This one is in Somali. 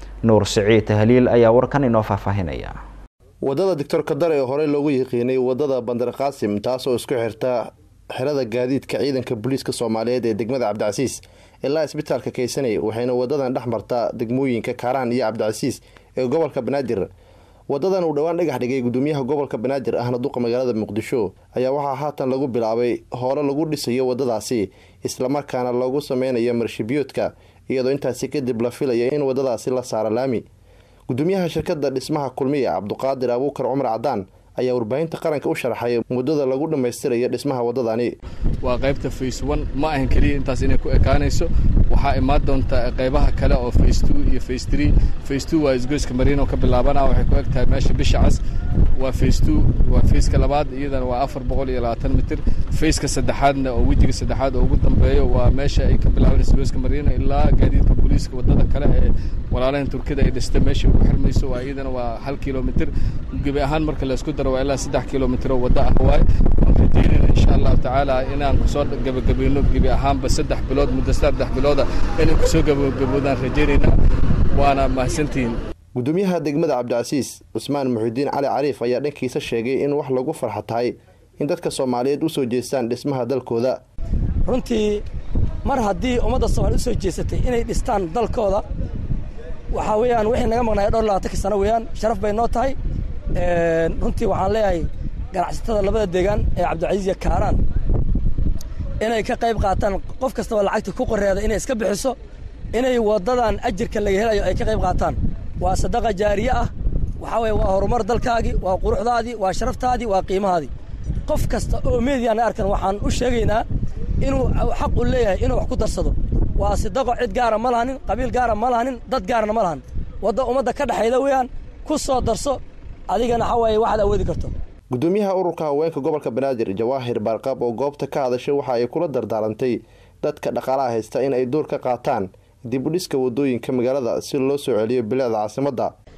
Nuur siciid tahliil ayaa warkan inoo faahfaahinaya. Wadada doctor kadare ee horey loogu yiqiinay waddada bandar qaasim taasoo isku xirta xerada gaadiidka ciidanka booliiska soomaaliyeed ee degmada cabdicasiis ilaa isbitaalka kaysanay waxayna wadadan dhex martaa degmooyinka kaaraan iyo cabdicasiis ee gobolka banaadir wadadan uu dhowaan dhagax dhigay gudoomiyaha gobolka banaadir ahna duqa magaalada muqdisho ayaa waxaa haatan lagu bilaabay hoole lagu dhisayo wadadaasi islamarkaana lagu sameynayo marshibiyoodka iyadoo intaasi kadib la filaya in wadadaasi la saaro laami. Gudoomiyaha shirkada dhismaha kulmiya cabduqaadir abuukar cumar cadaan ayaa warbaahinta qaranka u sharaxay muddada lagu dhammaystirayo dhismaha wadadani. Waa qaybta face one ma ahan keliya intaas inay ku ekaanayso waxaa imaan doonta qaybaha kale oo face two iyo face three. Face two waa isgoyska mariino ka bilaabana waxay ku eg meesha bisha cas waa face two waa faceka labaad iyadana waa afar boqol iyo labaatan mitir. Faceka saddexaadna oo wejiga saddexaad oo ugu dambeeyo waa meesha ay ka bilaabanayso isgoyska mariino ilaa gaadiidka booliiska waddada kale ee walaalahan turkida ay dhistay meesha ugu xirmayso. Waa iyadana waa hal kilomitir. Gebi ahaan marka laysku daro waa ilaa saddex kilomitir oo waddo ah. Waaye waan insha allahu tacaala inaan ku soo gabagabayno gebi ahaanba saddex bilood muddo saddex bilooda inay ku soo gabagaboodaan rajeynayna waana mahadsantihiin gudoomiyaha degmada cabdicasiis cusmaan muxidiin cali cariif ayaa dhankiisa sheegay in wax lagu farxa tahay in dadka soomaaliyeed u soo jeestaan dhismaha dalkooda. Runtii mar haddii ummadda soomaaliya u soo jeesatay inay dhistaan dalkooda waxaa weeyaan wixii naga maqnaya dhowr labaatanka sano weeyaan sharaf bay noo tahay. Runtii waxaan leeyahay ganacsatada labada deegaan ee cabdilcasiis iyo kaaraan inay ka qayb qaataan qof kastaba lacagta ku qoreeda inay iska bixiso inay waddadan ajirka laga helayo ay ka qayb qaataan. Waa sadaqa jaariye ah waxaa weeye waa horumar dalkaagii waa quruxdaadii waa sharaftaadii waa qiimahaadii. Qof kasta oo meediyaana arkan waxaan u sheegaynaa inuu xaq u leeyahay inuu wax ku darsado. Waa sidaqo cid gaara ma lahanin qabiil gaara ma lahanin dad gaarna ma lahan. Wadda ummadda ka dhexayda weeyaan ku soo darso adigana waxaa waaye waxaad awoodi karto gudoomiyaha ururka haweenka gobolka banaadir jawaahir baarqab oo goobta ka hadashay waxa ay kula dardaarantay dadka dhaqaalaha haysta in ay door ka qaataan dib u dhiska waddooyinka magaalada si loo soo celiyo bilicda caasimadda